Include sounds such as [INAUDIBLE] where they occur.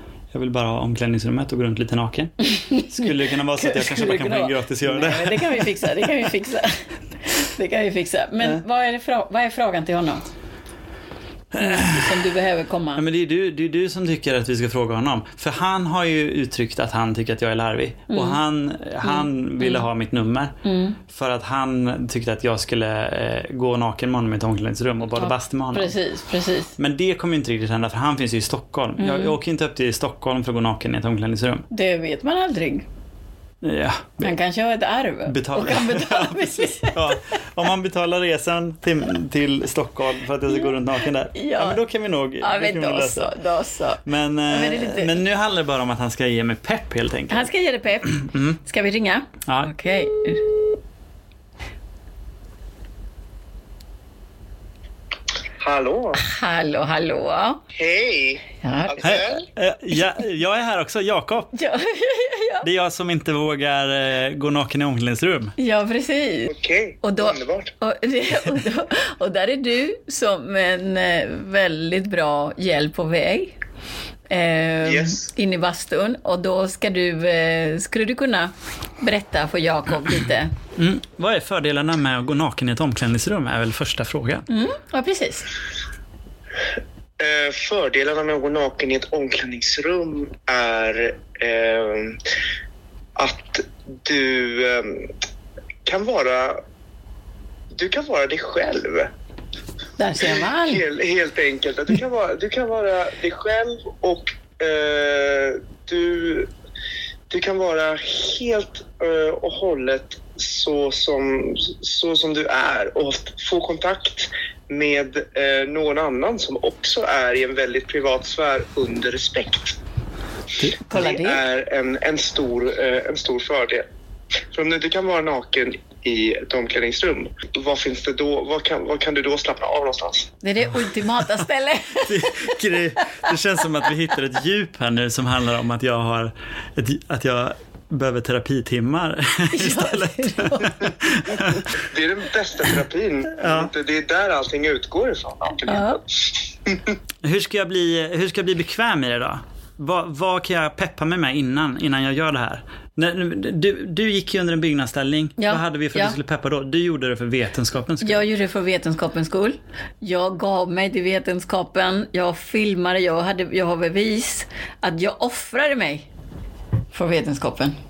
Jag vill bara ha omklädningsrummet och gå runt lite [LAUGHS] naken. Skulle det kunna vara så att jag kanske bara kan få en gratis göra Nej, men det? det kan vi fixa, det kan vi fixa. Det kan vi fixa. Men Ja. vad, är det fra, vad är frågan till honom? Som du behöver Ja, komma. men det är ju du, det är du som tycker att vi ska fråga honom. För han har ju uttryckt att han tycker att jag är larvig. Och han, han ville ha mitt nummer. Mm. För att han tyckte att jag skulle eh, gå naken med honom i ett omklädningsrum och bada Ja, bastu med honom. Precis, precis. Men det kommer ju inte riktigt hända för han finns ju i Stockholm. Jag, jag åker ju inte upp till Stockholm för att gå naken i ett omklädningsrum. Det vet man aldrig. Ja, Han kanske har ett arv. Betala. Och kan betala. [LAUGHS] Ja, om man betalar resan till, till Stockholm för att jag ska gå runt naken där. Ja, Ja. men då kan vi nog, Ja, då kan men vi nog då lösa. så, då så. Men, eh, men det är lite- men nu handlar det bara om att han ska ge mig pepp helt enkelt. Mm. Han ska ge dig pepp. Ska vi ringa? Ja, Okej. Hallå! Hallå, hallå. Hej! Alltså, Ja. Axel? Eh, ja, jag är här också, Jakob. Ja, [LAUGHS] ja. Det är jag som inte vågar eh, gå naken i omklädningsrum. ja precis. Okej, Och då- underbart. Och, det- och, då, och där är du som en eh, väldigt bra hjälp på väg. Eh, Yes. In i bastun. Och då ska du, eh, skulle du kunna berätta för Jakob lite? Mm. Vad är fördelarna med att gå naken i ett omklädningsrum är väl första frågan. Mm, ja, precis. Eh, fördelarna med att gå naken i ett omklädningsrum är ehm, att du ehm, kan vara du kan vara dig själv. Där ser man. Hel, helt enkelt. Att Du kan, vara, du kan vara dig själv och eh, du, du kan vara helt eh, och hållet så som, så som du är och f- få kontakt med eh, någon annan som också är i en väldigt privat sfär under respekt. Kolla Det det. är en, en, stor, eh, en stor fördel. För om du inte kan vara naken i ett omklädningsrum, vad, finns det då, vad, kan, vad kan du då slappna av någonstans? Det är det ultimata stället. tycker det, det känns som att vi hittar ett djup här nu som handlar om att jag har ett, att jag [LAUGHS] behöver terapitimmar istället. Det är den bästa terapin. Det det är där allting utgår ifrån. Ja. Mm, Hur ska jag bli, hur ska jag bli bekväm i det då? Vad, vad kan jag peppa mig med innan, innan jag gör det här? När, du, du gick ju under en byggnadsställning. Ja, Vad hade vi för att ja. du skulle peppa då? Du gjorde det för vetenskapens skull. Jag gjorde det för vetenskapens skull. Jag gav mig till vetenskapen. Jag filmade, jag, hade, jag har bevis att jag offrade mig för vetenskapen.